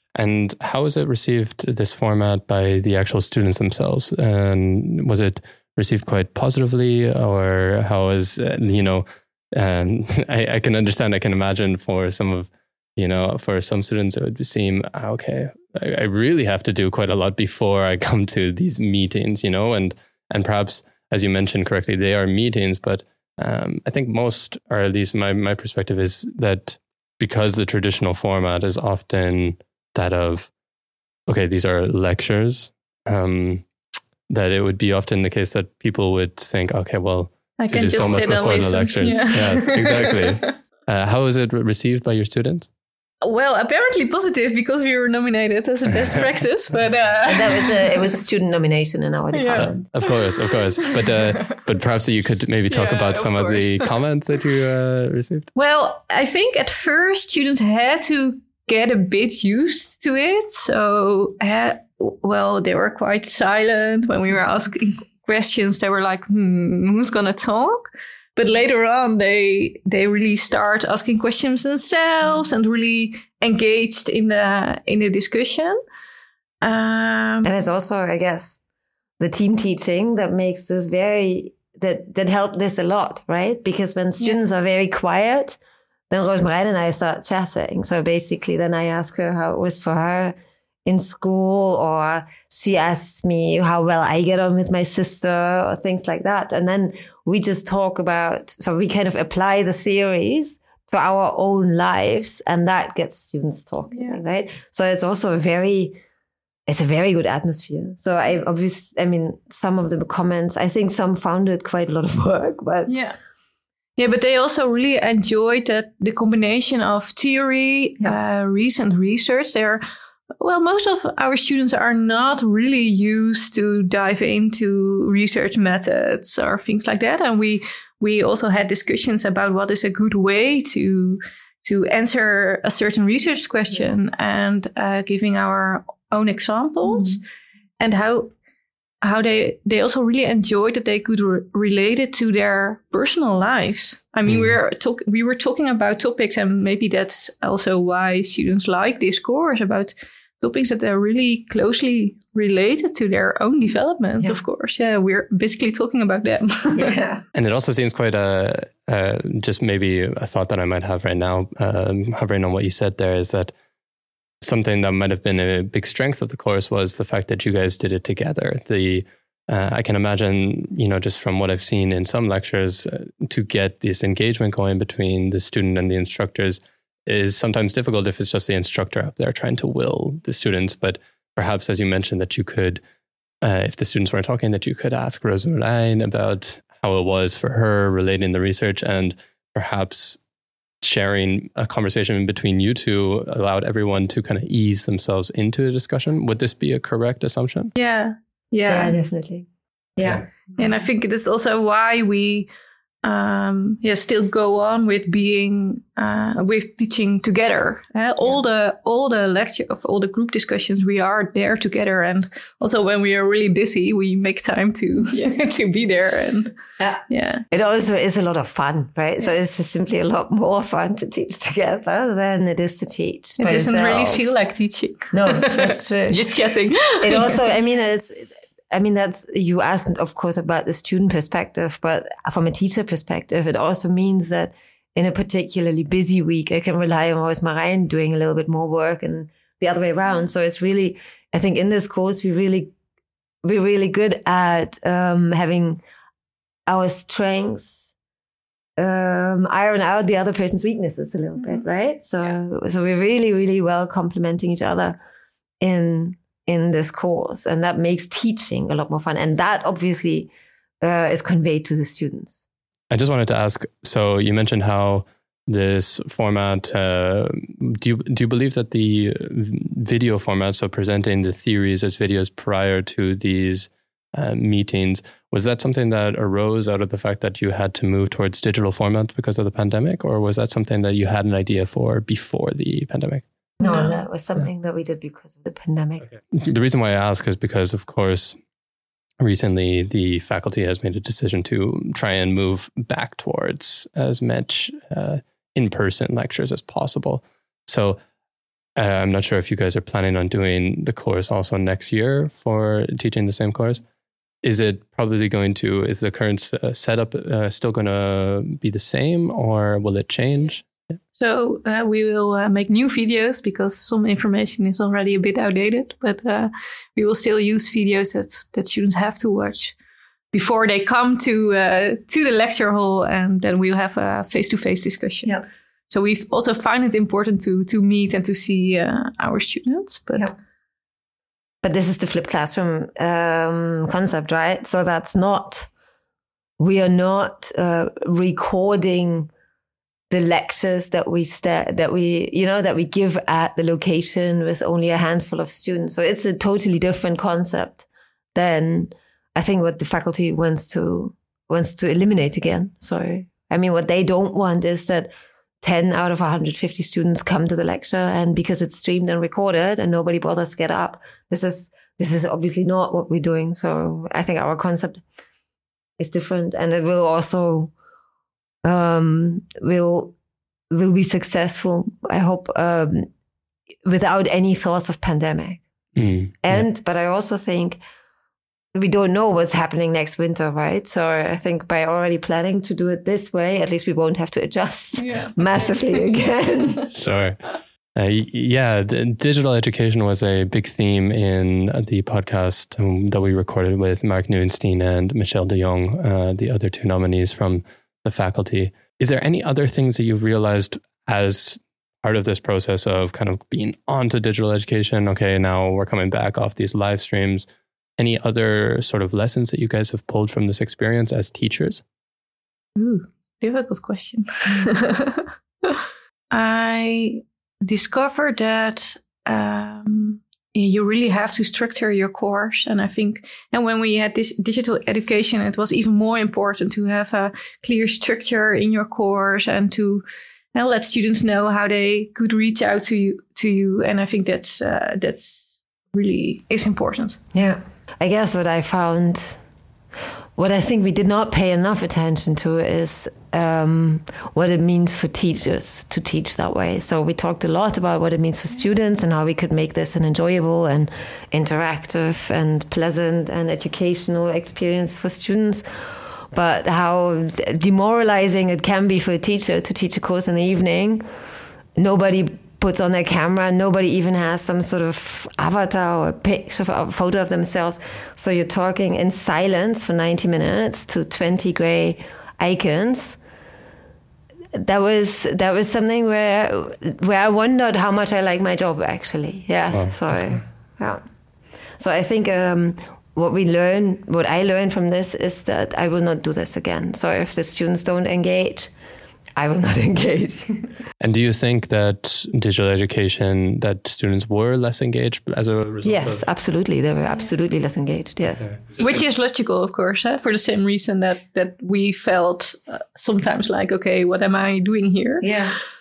And how was it received, this format, by the actual students themselves? And was it received quite positively, or how was, uh, you know, um, I, I, can understand, I can imagine for some of, you know, for some students, it would seem, ah, okay, I, I really have to do quite a lot before I come to these meetings, you know, and and perhaps, as you mentioned correctly, they are meetings, but um, I think most, or at least my, my perspective is that because the traditional format is often that of, okay, these are lectures, um, that it would be often the case that people would think, okay, well, I can do so much before the lectures. Yeah. Yes, exactly. uh, how is it received by your students? Well, apparently positive because we were nominated as a best practice, but uh... that was a, it was a student nomination in our department. Yeah. Of course, of course, but uh, but perhaps you could maybe talk yeah, about some of, of the comments that you uh, received. Well, I think at first students had to get a bit used to it, so uh, well they were quite silent when we were asking questions. They were like, "Hmm, who's gonna talk?" But later on they they really start asking questions themselves and really engaged in the in the discussion um, and it's also i guess the team teaching that makes this very that that helped this a lot right because when students yeah. are very quiet then Rozemarijn and I start chatting. So basically, then I ask her how it was for her in school or she asks me how well I get on with my sister or things like that. And then we just talk about, so we kind of apply the theories to our own lives and that gets students talking, yeah. right? So it's also a very, it's a very good atmosphere. So I obviously, I mean, some of the comments, I think some found it quite a lot of work, but yeah. Yeah, but they also really enjoyed that the combination of theory, yeah. uh, recent research. They're well, most of our students are not really used to dive into research methods or things like that, and we we also had discussions about what is a good way to to answer a certain research question and uh, giving our own examples mm-hmm. and how how they they also really enjoyed that they could re- relate it to their personal lives. I mean, mm. we are talk we were talking about topics, and maybe that's also why students like this course about topics that are really closely related to their own development. Yeah. Of course, yeah, we're basically talking about them. yeah, and it also seems quite a, a, just maybe a thought that I might have right now, um, hovering on what you said there, is that something that might have been a big strength of the course was the fact that you guys did it together. The uh, I can imagine, you know, just from what I've seen in some lectures, uh, to get this engagement going between the student and the instructors is sometimes difficult if it's just the instructor up there trying to will the students. But perhaps, as you mentioned, that you could, uh, if the students weren't talking, that you could ask Rozemarijn about how it was for her relating the research and perhaps sharing a conversation between you two allowed everyone to kind of ease themselves into the discussion. Would this be a correct assumption? Yeah. Yeah, yeah definitely. Yeah. yeah. And I think that's also why we um, yeah, still go on with being uh, with teaching together. Uh, all yeah. the all the lecture of all the group discussions, we are there together, and also when we are really busy, we make time to yeah. to be there. And yeah. yeah, it also is a lot of fun, right? So it's just simply a lot more fun to teach together than it is to teach. It doesn't yourself. really feel like teaching. No, that's true. just chatting. It also, I mean, it's I mean, that's, you asked, of course, about the student perspective, but from a teacher perspective, it also means that in a particularly busy week, I can rely on Rozemarijn doing a little bit more work and the other way around. So it's really, I think in this course, we really, we're really good at um, having our strengths um, iron out the other person's weaknesses a little mm-hmm. bit, right? So, yeah. so we're really, really well complementing each other in in this course. And that makes teaching a lot more fun. And that obviously uh, is conveyed to the students. I just wanted to ask so you mentioned how this format uh, do you do you believe that the video format so presenting the theories as videos prior to these uh, meetings was that something that arose out of the fact that you had to move towards digital format because of the pandemic or was that something that you had an idea for before the pandemic no, no, that was something that we did because of the pandemic. Okay. The reason why I ask is because, of course, recently the faculty has made a decision to try and move back towards as much uh, in person lectures as possible. So uh, I'm not sure if you guys are planning on doing the course also next year for teaching the same course. Is it probably going to, is the current uh, setup uh, still going to be the same or will it change? So uh, we will uh, make new videos because some information is already a bit outdated, but uh, we will still use videos that that students have to watch before they come to uh, to the lecture hall, and then we'll have a face to face discussion. Yep. So we've also find it important to to meet and to see uh, our students, but. Yep. But this is the flipped classroom um, concept, right? So that's not, we are not uh, recording the lectures that we st- that we you know that we give at the location with only a handful of students. So it's a totally different concept than i think what the faculty wants to wants to eliminate again. So i mean what they don't want is that 10 out of 150 students come to the lecture and because it's streamed and recorded and nobody bothers to get up this is this is obviously not what we're doing. So i think our concept is different and it will also um, will will be successful. I hope um, without any thoughts of pandemic. Mm, and yeah. but I also think we don't know what's happening next winter, right? So I think by already planning to do it this way, at least we won't have to adjust yeah. massively again. sure. Uh, yeah, digital education was a big theme in the podcast um, that we recorded with Mark Nieuwenstein and Michelle de Jong, uh, the other two nominees from the faculty. Is there any other things that you've realized as part of this process of kind of being onto digital education? Okay, now we're coming back off these live streams. Any other sort of lessons that you guys have pulled from this experience as teachers? Ooh, difficult question. I discovered that um, you really have to structure your course. And I think, and when we had this digital education, it was even more important to have a clear structure in your course and to let students know how they could reach out to you. To you, and I think that's uh, that's really is important. Yeah, I guess what I found what I think we did not pay enough attention to is um, what it means for teachers to teach that way. So we talked a lot about what it means for students and how we could make this an enjoyable and interactive and pleasant and educational experience for students. But how demoralizing it can be for a teacher to teach a course in the evening. Nobody puts on their camera. Nobody even has some sort of avatar or a picture, a photo of themselves. So you're talking in silence for 90 minutes to 20 gray icons. That was that was something where where I wondered how much I like my job actually. Yes, oh, sorry. Okay. Yeah. So I think um, what we learn, what I learned from this is that I will not do this again. So if the students don't engage, I will not engage. and do you think that digital education, that students were less engaged as a result? Yes, of- absolutely. They were absolutely less engaged. Yes, okay. which is logical, of course, eh? for the same reason that that we felt uh, sometimes like, okay, what am I doing here? Yeah.